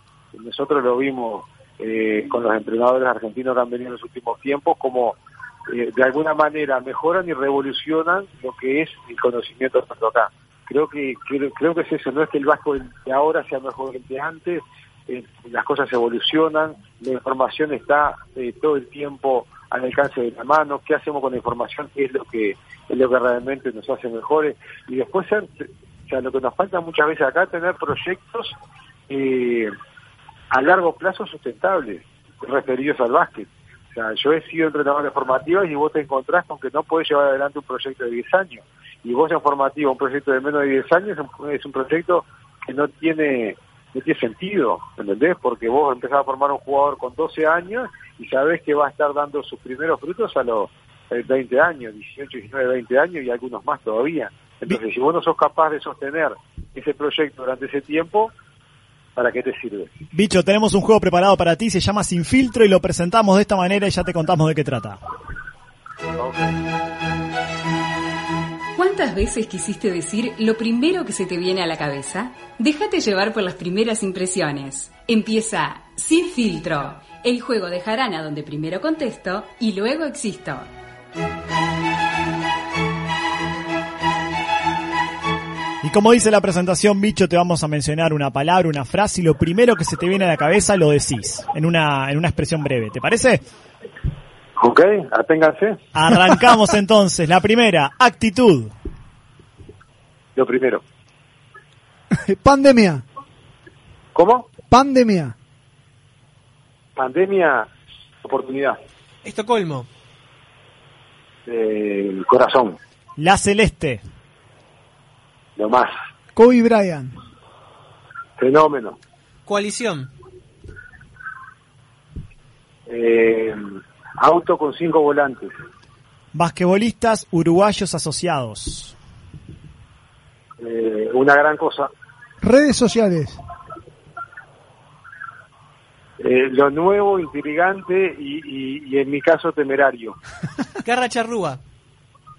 Nosotros lo vimos eh, con los entrenadores argentinos que han venido en los últimos tiempos, como eh, de alguna manera mejoran y revolucionan lo que es el conocimiento tanto acá. Creo que creo, creo que es eso, no es que el básquetbol de ahora sea mejor que el de antes, eh, las cosas evolucionan, la información está eh, todo el tiempo al alcance de la mano, qué hacemos con la información es lo que es lo que realmente nos hace mejores y después lo que nos falta muchas veces acá tener proyectos eh, a largo plazo sustentables referidos al básquet. O sea, yo he sido entrenador de formativas y vos te encontrás con que no podés llevar adelante un proyecto de 10 años. Y vos en formativa, un proyecto de menos de 10 años, es un- es un proyecto que no tiene no tiene sentido, ¿entendés? Porque vos empezás a formar un jugador con 12 años y sabés que va a estar dando sus primeros frutos a los eh, 20 años, 18, 19, 20 años y algunos más todavía. Entonces, si vos no sos capaz de sostener ese proyecto durante ese tiempo, ¿para qué te sirve? Bicho, tenemos un juego preparado para ti, se llama Sin Filtro y lo presentamos de esta manera y ya te contamos de qué trata. ¿Cuántas veces quisiste decir lo primero que se te viene a la cabeza? Déjate llevar por las primeras impresiones. Empieza Sin Filtro, el juego de jarana donde primero contesto y luego existo. Y como dice la presentación, bicho, te vamos a mencionar una palabra, una frase y lo primero que se te viene a la cabeza lo decís en una, en una expresión breve. ¿Te parece? Ok, aténganse. Arrancamos entonces. La primera, actitud. Lo primero. Pandemia. ¿Cómo? Pandemia. Pandemia, oportunidad. Estocolmo. Eh, el corazón, La celeste. Lo más. Kobe Bryant. Fenómeno. Coalición. Eh, auto con cinco volantes. Basquetbolistas uruguayos asociados. Eh, una gran cosa. Redes sociales. Eh, lo nuevo, intrigante y, y- y en mi caso temerario. Garra charrúa.